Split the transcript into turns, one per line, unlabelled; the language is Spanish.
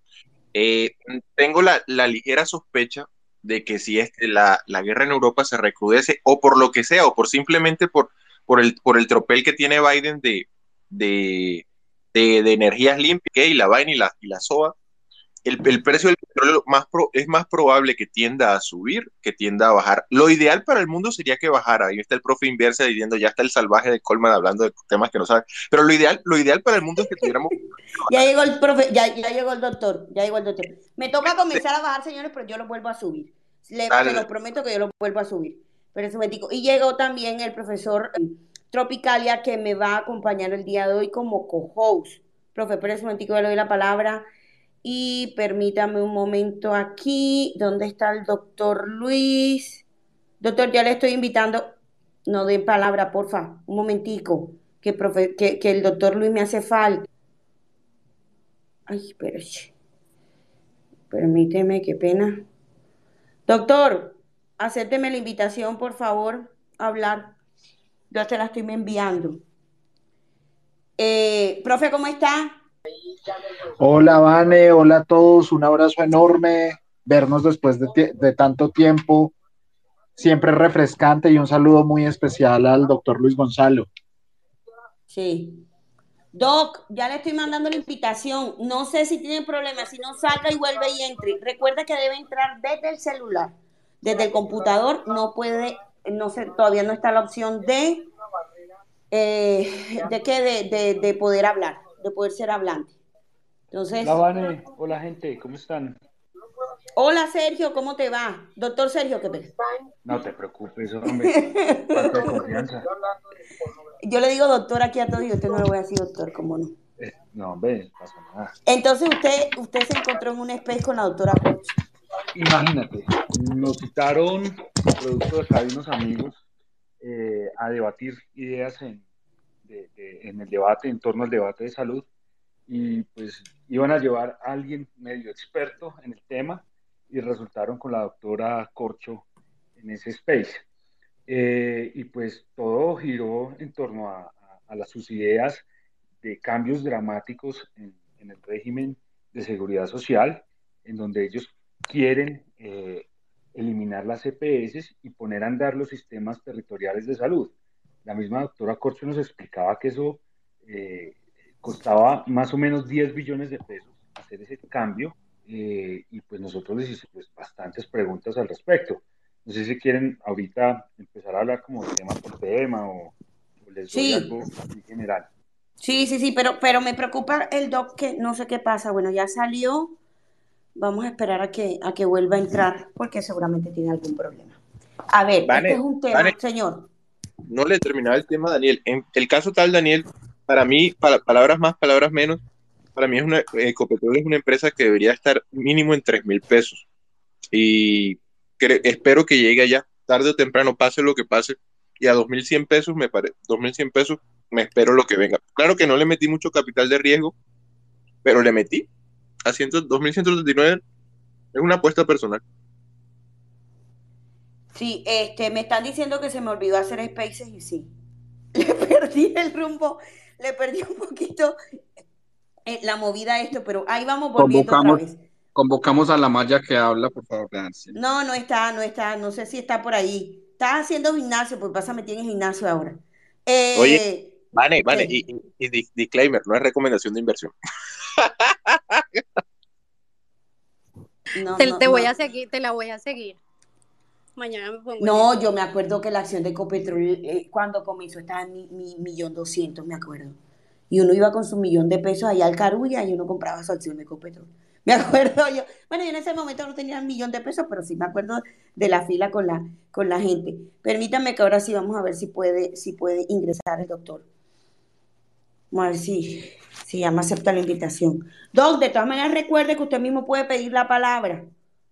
Eh, tengo la, la ligera sospecha de que si este, la, la guerra en Europa se recrudece, o por lo que sea, o por simplemente por, por, el, por el tropel que tiene Biden de, de, de, energías limpias, y la vaina y la, y la soba, el, el precio del petróleo más pro- es más probable que tienda a subir que tienda a bajar. Lo ideal para el mundo sería que bajara. Ahí está el profe Inversa diciendo, ya está el salvaje de Colman hablando de temas que no sabe. Pero lo ideal, lo ideal para el mundo es que tuviéramos...
Ya llegó el profe, ya, ya llegó el doctor, ya llegó el doctor. Me toca comenzar a bajar, señores, pero yo lo vuelvo a subir. Le,
Dale.
se lo prometo que yo lo vuelvo a subir. Pero me digo. Y llegó también el profesor eh, Tropicalia que me va a acompañar el día de hoy como co-host. Profe, pero un momentico, le doy la palabra. Y permítame un momento aquí. ¿Dónde está el doctor Luis? Doctor, ya le estoy invitando. No den palabra, porfa. Un momentico. Que, profe, que, que el doctor Luis me hace falta. Ay, espérate. Permíteme, qué pena. Doctor, acépteme la invitación, por favor, a hablar. Yo te la estoy enviando. Eh, profe, ¿cómo está?
Hola, Vane, hola a todos, un abrazo enorme, vernos después de, de tanto tiempo, siempre refrescante y un saludo muy especial al doctor Luis Gonzalo.
Sí. Doc, ya le estoy mandando la invitación. No sé si tiene problemas. Si no, salga y vuelve y entre. Recuerda que debe entrar desde el celular. Desde el computador no puede, no sé, todavía no está la opción de, eh, de qué, de, de, de poder hablar, de poder ser hablante. Entonces,
Hola, Vane. Hola, gente. ¿Cómo están?
hola Sergio, ¿cómo te va? Doctor Sergio, ¿qué pasa?
No te preocupes, hombre. Falta de confianza.
Yo le digo doctor aquí a todos y usted no le voy a decir doctor, ¿cómo no?
Eh, no, hombre, no pasa nada.
Entonces usted, usted se encontró en un space con la doctora Coach.
Imagínate, nos citaron, producto de acá de unos amigos, eh, a debatir ideas en, de- de- en el debate, en torno al debate de salud, y pues iban a llevar a alguien medio experto en el tema, y resultaron con la doctora Corcho en ese space. Eh, y pues todo giró en torno a, a- a las, sus ideas de cambios dramáticos en, en el régimen de seguridad social, en donde ellos quieren eh, eliminar las EPS y poner a andar los sistemas territoriales de salud. La misma doctora Corcho nos explicaba que eso eh, costaba más o menos 10 billones de pesos hacer ese cambio eh, y pues nosotros les hicimos pues, bastantes preguntas al respecto. No sé si quieren ahorita empezar a hablar como de tema por tema o, o les doy
Sí.
algo en general.
Sí, sí, sí, pero, pero me preocupa el doc que no sé qué pasa. Bueno, ya salió. Vamos a esperar a que, a que vuelva a entrar porque seguramente tiene algún problema. A ver,
Vane,
este es un tema,
Vane.
señor.
No le terminaba el tema a Daniel. En el caso tal, Daniel, para mí, para, palabras más, palabras menos, para mí es una, eh, Ecopetrol es una empresa que debería estar mínimo en 3 mil pesos. Y espero que llegue allá, tarde o temprano, pase lo que pase. Y a 2.100 pesos, me parece, 2.100 pesos, me espero lo que venga. Claro que no le metí mucho capital de riesgo, pero le metí a 100 2.139. Es una apuesta personal.
Sí, este, me están diciendo que se me olvidó hacer spaces y sí. Le perdí el rumbo, le perdí un poquito eh, la movida a esto, pero ahí vamos volviendo
Convocamos,
otra vez.
convocamos a la Maya que habla, por favor, Nancy.
No, no está, no está, no sé si está por ahí. Está haciendo gimnasio, pues en el gimnasio ahora.
Oye,
Eh,
Vane, Vane,
¿qué?
y, y- y di- disclaimer, no es recomendación de inversión.
No,
Te,
no,
te voy
no.
a seguir, te la voy a seguir. Mañana me pongo
No, yo me acuerdo que la acción de Ecopetrol eh, cuando comenzó estaba en mi, mi millón doscientos, me acuerdo. Y uno iba con su millón de pesos allá al Carulla y uno compraba su acción de Ecopetrol. Me acuerdo yo. Bueno, yo en ese momento no tenía un millón de pesos, pero sí me acuerdo de la fila con la, con la gente. Permítame que ahora sí vamos a ver si puede, si puede ingresar el doctor. Vamos a ver si, si ya me acepta la invitación. Doc, de todas maneras recuerde que usted mismo puede pedir la palabra.